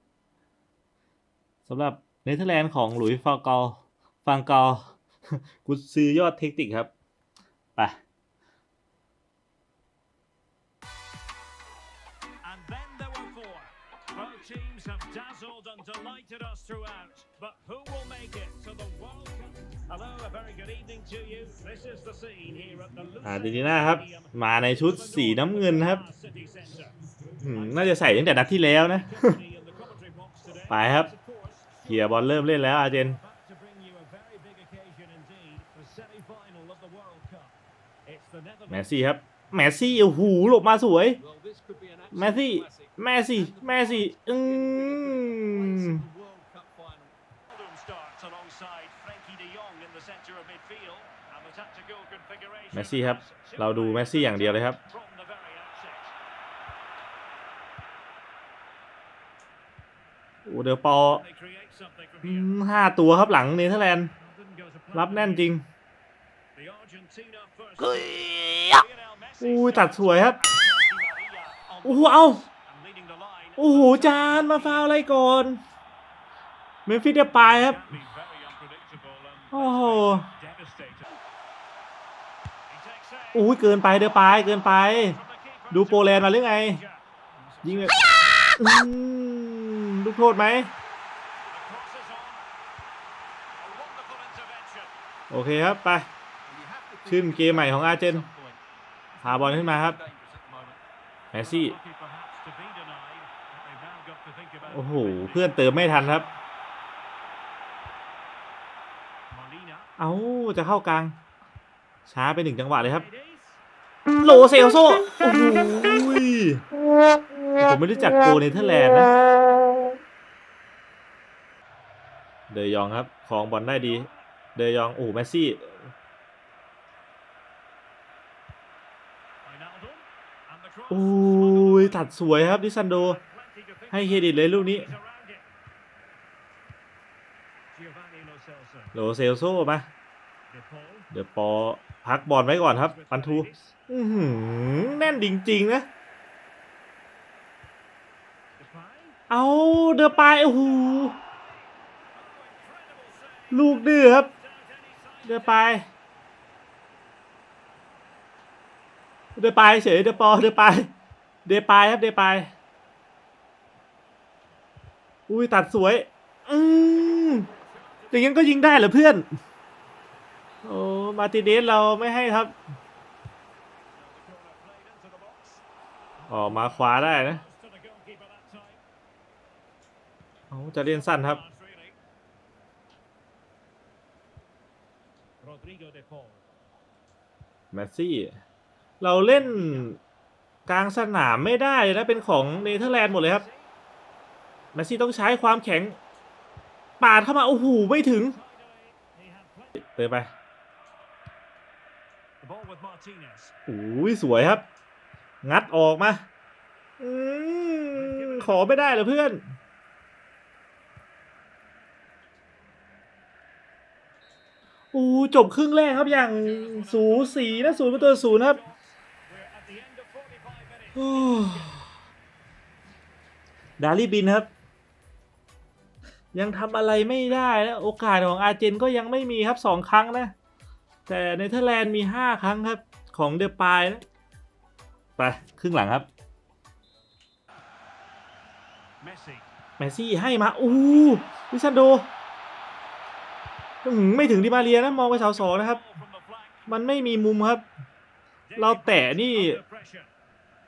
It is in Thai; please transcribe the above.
สำหรับเนเธอร์แลนด์ของหลุยส์ฟาเกลฟังเกล กุดซื้อยอดเทคนิคครับ ไป And then there were four. Both teams have dazzled and delighted us throughout. But who will make it to the World Cup? Hello, a very good evening to you. This is the scene here at the อาร์เจน Lusail ตินาครับ Stadium. มาในชุดสีน้ำเงินครับ City Centre. อืมน่าจะใส่ตั้งแต่นัดที่แล้วนะ Company in the commentary box today ไปครับ is, of course, เขียร์บอลเริ่มเล่นแล้วอาร์เจน Back to bring you a very big occasion indeed, the semi-final of the World Cup. It's the แมสซี่ครับ แมสซี่โอ้โหหลบมาสวย แมสซี่ แมสซี่ แมสซี่ อืมแมสซี่ครับ เราดูแมสซี่อย่างเดียวเลยครับ โอ้เดี๋ยวปอห้าตัวครับหลังเนเธอร์แลนด์ รับแน่นจริง เฮ้ยตัดสวยครับโอ้โหเอาโอ้โหจานมาฟาวอะไรก่อนเมมฟิสเดปายครับโอ้โหอู้เกินไปเดืปายเกินไป ดูโปแลนด์มาหรือไง ยิงเลยลูกโทษไหมโอเคครับ ไป You have to think ขึ้นเกมใหม่ของอาเจน at some point. พาบอลขึ้นมาครับแมสซี่โอ้โหเพื่อนเติมไม่ทันครับ เอาจะเข้ากลาง ช้าไปหนึ่งจังหวะเลยครับโหลเซลโซโอ้โหผมไม่รู้จักโกเนเธอร์แลนด์นะเดยองครับของบอลได้ดี เดยองโอ้แมสซี่ Wijnaldum. And the cross. โอ้ยตัดสวยครับดิซันโด ให้เครดิตเลยลูกนี้โลเซลโซมา เดี๋ยวปอพักบอลไว้ก่อนครับ ปันทูหือแน่นจริง ๆ นะ เอาเดอปายโอ้โหลูกดื้อครับ เดอปาย เดอปายเฉยเดอปอเดอปายเดอปายครับเดอปายอุ้ยตัดสวย อืมอย่างงั้นก็ยิงได้เหรอเพื่อน โอ้มาร์ติเนสเราไม่ให้ครับ The corner played into the box. ออกมาขวาได้นะ Close to the goalkeeper that time. เอาจะเล่นสั้นครับ Chance, really. Rodrigo De Paul. แมสซี่ เราเล่นกลางสนามไม่ได้เลยนะเป็นของเนเธอร์แลนด์หมดเลยครับแมสซี่ต้องใช้ความแข็งปาดเข้ามา โอ้โห ไม่ถึงเติมไปโอ้ยสวยครับ งัดออกมาอขอไม่ได้เหรอเพื่อนโอ้จบครึ่งแรกครับอย่างสูสีนะศูนย์ประตูศูนย์ครับ ดาลีบินครับ ยังทำอะไรไม่ได้นะโอกาสของอาร์เจนก็ยังไม่มีครับสองครั้งนะ แต่เนเธอร์แลนด์มีห้าครั้งครับ ของเดปายนะไปครึ่งหลังครับ Messi. แมสซี่ให้มา อู้วิซันโดอื้อหือไม่ถึงดิมาเรียนะ มองไปเสาสองนะครับ Ball from the flank. มันไม่มีมุมครับ เราแตะนี่ Under pressure.